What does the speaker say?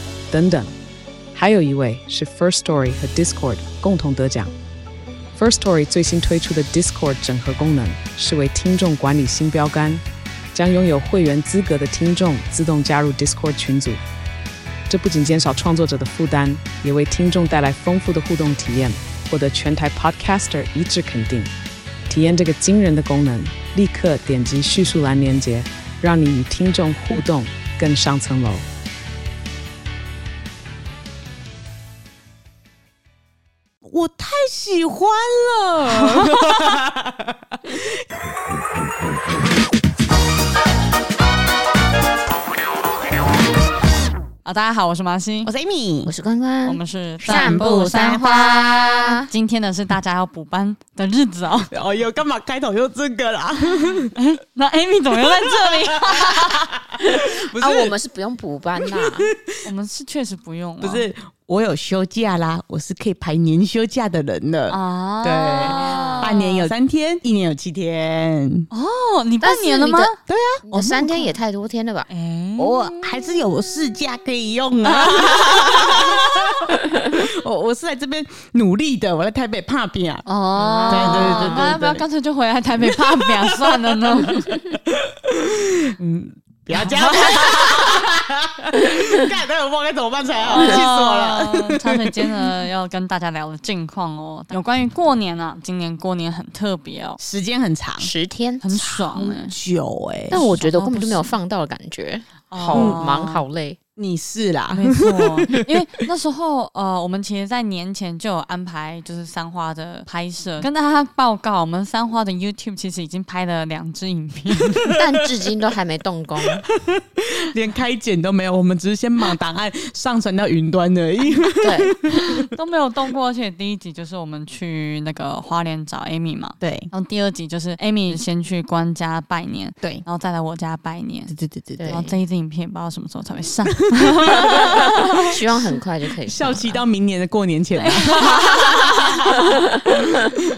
等等，还有一位是 First Story 和 Discord 共同得奖。First Story 最新推出的 Discord 整合功能，是为听众管理新标杆，将拥有会员资格的听众自动加入 Discord 群组。这不仅减少创作者的负担，也为听众带来丰富的互动体验，获得全台 Podcaster 一致肯定。体验这个惊人的功能，立刻点击叙述栏连接，让你与听众互动更上层楼。我太喜欢了。啊，大家好，我是麻心我，是 Amy，我是关关，我们是哦散步三花。今天呢是大家要补班的日子哦。 哦哟，干嘛开头就这个啦？那 Amy 怎么又在这里？不是，啊，我们是不用补班啦， 我们是确实不用啊，不是，我有休假啦，我是可以排年休假的人了。啊？对半年有三天，一年有七天，哦，你半年了吗但是？对啊， 我三天也太多天了吧？哎，我还是有事假可以用啊。 我我是来这边努力的，我在台北怕病啊。哦，对对对对对对那要不要干脆就回来台北怕表算 了呢？不要这样， 干，那我忘该怎么办才好，气死我了。了！哦茶水间呢，要跟大家聊的近况哦，有关于过年啊，今年过年很特别哦，时间很长，十天，很爽哎、久哎、但我觉得我根本就没有放到的感觉，好忙好累。你是啦，没错，因为那时候呃，我们其实，在年前就有安排就是三花的拍摄，跟大家报告，我们三花的 YouTube 其实已经拍了两支影片， 但至今都还没动 工，连开剪都没有，我们只是先把档案上传到云端而已。对，都没有动过，而且第一集就是我们去那个花莲找 Amy 嘛， 对然后第二集就是 Amy 先去关家拜年，对然后再来我家拜年。 对对对对对然后这一支影片不知道什么时候才会上，希望很快就可以上效了。期到明年的过年前啊啦，